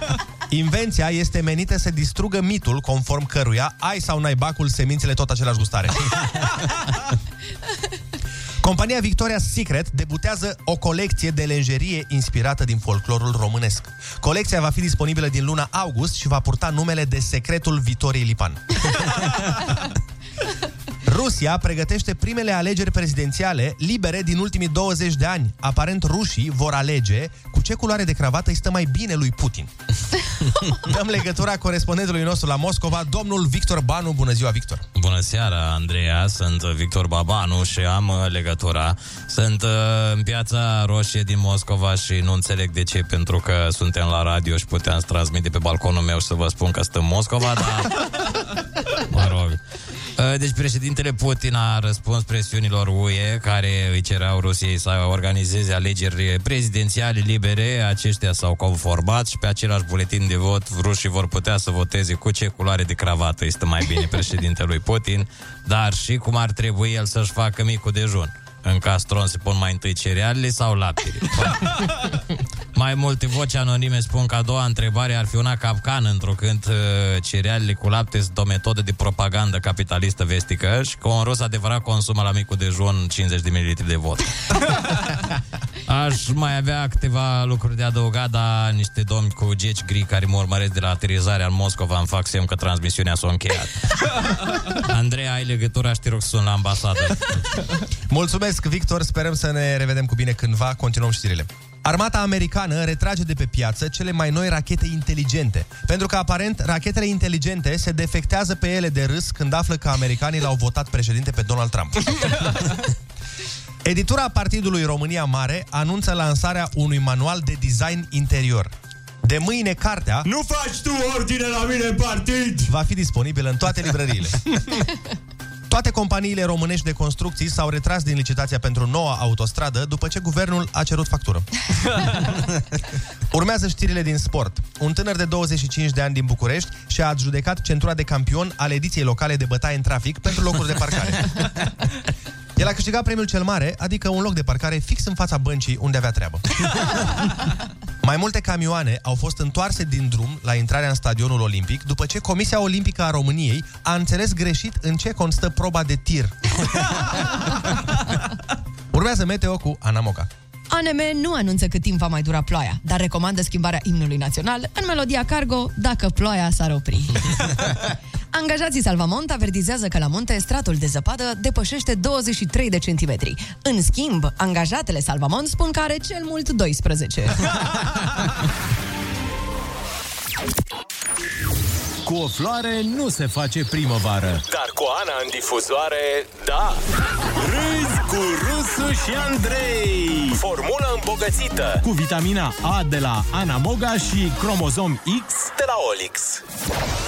Invenția este menită să distrugă mitul conform căruia ai sau n-ai bacul, semințele tot același gustare. Compania Victoria's Secret debutează o colecție de lenjerie inspirată din folclorul românesc. Colecția va fi disponibilă din luna august și va purta numele de Secretul Vitoriei Lipan. Rusia pregătește primele alegeri prezidențiale libere din ultimii 20 de ani. Aparent rușii vor alege cu ce culoare de cravată îi stă mai bine lui Putin. Dăm legătura corespondentului nostru la Moscova, domnul Victor Banu. Bună ziua, Victor! Bună seara, Andreea, sunt Victor Babanu și am uh, legătura. Sunt uh, în piața roșie din Moscova și nu înțeleg de ce, pentru că suntem la radio și puteam să transmite pe balconul meu și să vă spun că sunt în Moscova, dar... mă rog. Uh, Deci președintele Putin a răspuns presiunilor UE care îi cereau Rusiei să organizeze alegeri prezidențiale libere. Aceștia s-au conformat și pe același buletin de vot rușii vor putea să voteze cu ce culoare de cravată este mai bine președintelui Putin, dar și cum ar trebui el să-și facă micul dejun. În castron se pun mai întâi cerealele sau laptele. Mai multe voci anonime spun că a doua întrebare ar fi una capcană, întrucât uh, cerealele cu lapte sunt o metodă de propagandă capitalistă vestică și că un rus adevărat consumă la micul dejun 50 de ml de vodka. Aș mai avea câteva lucruri de adăugat, dar niște domni cu geci gri care mă urmăresc de la aterizarea în Moscova îmi fac semn că transmisiunea s-a încheiat. Andreea, ai legătura și te rog să sun la ambasadă. Mulțumesc, Victor! Sperăm să ne revedem cu bine cândva. Continuăm știrile. Armata americană retrage de pe piață cele mai noi rachete inteligente, pentru că aparent rachetele inteligente se defectează pe ele de râs când află că americanii l-au votat președinte pe Donald Trump. Editura Partidului România Mare anunță lansarea unui manual de design interior. De mâine cartea Nu faci tu ordine la mine în partid! Va fi disponibilă în toate librăriile. Toate companiile românești de construcții s-au retras din licitația pentru noua autostradă după ce guvernul a cerut factură. Urmează știrile din sport. Un tânăr de 25 de ani din București și-a adjudecat centura de campion al ediției locale de bătaie în trafic pentru locuri de parcare. El a câștigat premiul cel mare, adică un loc de parcare fix în fața băncii unde avea treabă. Mai multe camioane au fost întoarse din drum la intrarea în stadionul olimpic după ce Comisia Olimpică a României a înțeles greșit în ce constă proba de tir. Urmează meteo cu Ana Moca. ANM nu anunță cât timp va mai dura ploaia, dar recomandă schimbarea imnului național în melodia cargo dacă ploaia s-ar opri. Angajații Salvamont avertizează că la munte stratul de zăpadă depășește 23 de centimetri. În schimb, angajatele Salvamont spun că are cel mult 12. Cu o floare nu se face primăvară. Dar cu Ana în difuzoare, da Râzi cu Rusu și Andrei Formula îmbogățită Cu vitamina A de la Anamoga și cromozom X de la Olix